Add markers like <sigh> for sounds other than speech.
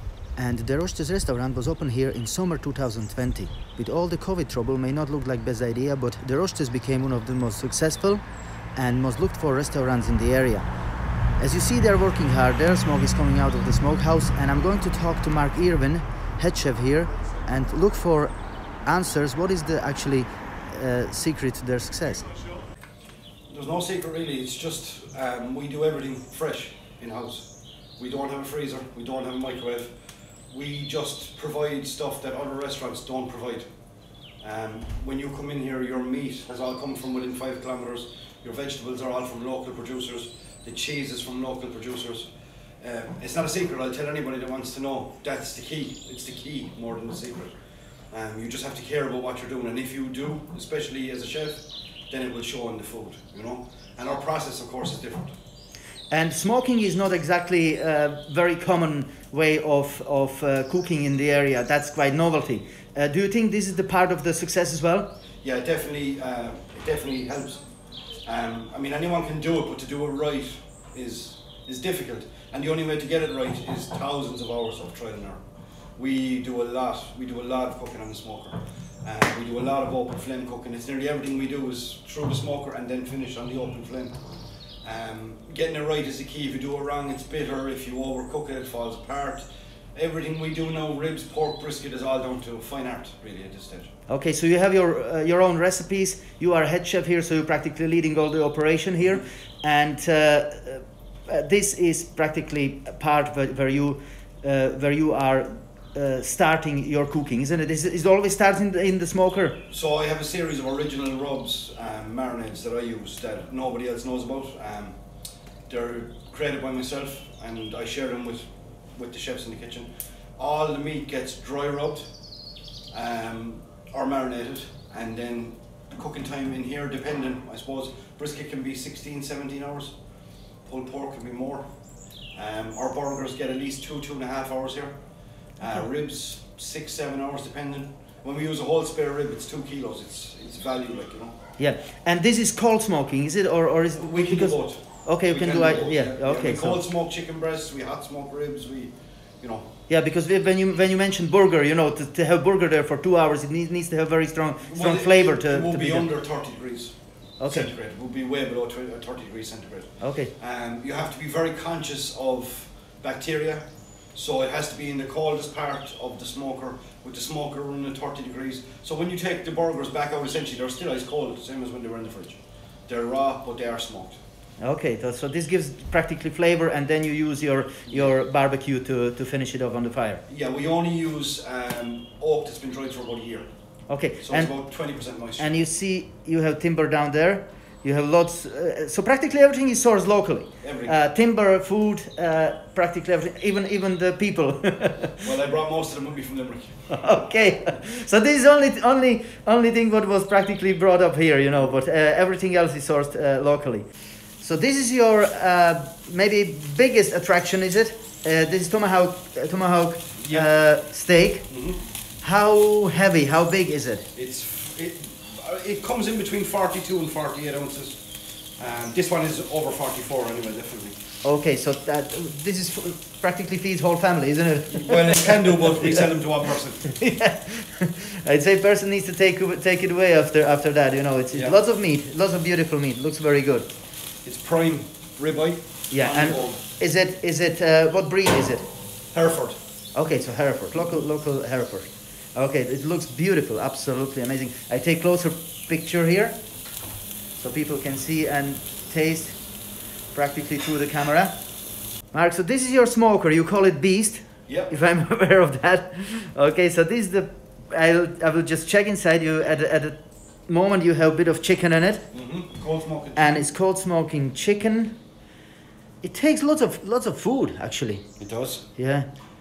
And the Roiste's restaurant was open here in summer 2020. With all the COVID trouble, may not look like best idea, but the Roiste's became one of the most successful and most looked for restaurants in the area. As you see, they're working hard. Their smoke is coming out of the smokehouse, and I'm going to talk to Mark Irwin, head chef here, and look for answers. What is the actually uh, secret to their success? There's no secret really. It's just um, we do everything fresh in house. We don't have a freezer. We don't have a microwave. We just provide stuff that other restaurants don't provide. Um, when you come in here, your meat has all come from within five kilometres. Your vegetables are all from local producers. The cheese is from local producers. Um, it's not a secret. I'll tell anybody that wants to know. That's the key. It's the key more than the secret. Um, you just have to care about what you're doing, and if you do, especially as a chef, then it will show in the food. You know, and our process, of course, is different. And smoking is not exactly a very common way of, of uh, cooking in the area. That's quite novelty. Uh, do you think this is the part of the success as well? Yeah, it definitely, uh, it definitely helps. Um, I mean, anyone can do it, but to do it right is is difficult. And the only way to get it right is thousands of hours of trial and error. We do a lot. We do a lot of cooking on the smoker. Uh, we do a lot of open flame cooking. It's nearly everything we do is through the smoker and then finish on the open flame. Um, getting it right is the key. If you do it wrong, it's bitter. If you overcook it, it falls apart. Everything we do now, ribs, pork, brisket, is all down to fine art, really, at this stage. Okay, so you have your uh, your own recipes. You are head chef here, so you're practically leading all the operation here, and uh, uh, this is practically part where, where you uh, where you are uh, starting your cooking, isn't it? Is it, always starting in the, in the smoker? So I have a series of original rubs, um, marinades that I use that nobody else knows about. Um, they're created by myself, and I share them with with the chefs in the kitchen. All the meat gets dry rubbed um, or marinated, and then the cooking time in here, depending, I suppose, brisket can be 16, 17 hours, pulled pork can be more. Um, our burgers get at least two, two and a half hours here. Uh, ribs, six, seven hours, depending. When we use a whole spare rib, it's two kilos. It's it's value, like you know. Yeah, and this is cold smoking, is it, or or is it We can because do both. okay, you We can, can do I, both, yeah, okay, we so cold smoked chicken breasts, we hot smoked ribs, we, you know. yeah, because when you when you mentioned burger, you know, to, to have burger there for two hours, it needs, needs to have very strong strong Well, flavor it, to It will to be done. under 30 degrees Okay. centigrade. It will be way below 20, uh, 30 degrees centigrade. Okay. Um, you have to be very conscious of bacteria. So it has to be in the coldest part of the smoker with the smoker running at 30 degrees. So when you take the burgers back out, essentially they're still ice cold, same as when they were in the fridge. They're raw, but they are smoked. Okay, so, this gives practically flavor, and then you use your your barbecue to, to finish it off on the fire. Yeah, we only use um, oak that's been dried for about a year. Okay, So and it's about 20% moisture. and you see you have timber down there. You have lots. Uh, so practically everything is sourced locally. Everything. Uh, timber, food, uh, practically everything. Even even the people. <laughs> well, I brought most of them with me from Limerick. okay, so this is only only only thing what was practically brought up here, you know. But uh, everything else is sourced uh, locally. So this is your uh, maybe biggest attraction, is it? Uh, this is tomahawk uh, tomahawk Yeah. uh, steak. Mhm. How heavy? How big is it? It's it, it comes in between 42 and 48 ounces. Um, this one is over 44 anyway, definitely. Okay, so that this is practically feeds whole family, isn't it? <laughs> Well, it can do, but we <laughs> sell them to one person. yeah. <laughs> I'd say person needs to take take it away after after that. You know, it's, it's Yeah. lots of meat, lots of beautiful meat. Looks very good. It's prime ribeye. Yeah, and bone. is it is it uh, what breed is it? Hereford. Okay, so Hereford, local local Hereford. Okay, it looks beautiful, absolutely amazing. I take closer picture here, so people can see and taste practically through the camera. Mark, so this is your smoker. You call it Beast, Yep. if I'm <laughs> aware of that. Okay, so this is the. I'll I will just check inside you at the, at the moment you have a bit of chicken in it, Mm-hmm. Cold smoking. and it's called smoking chicken. It takes lots of lots of food actually. it does. Yeah.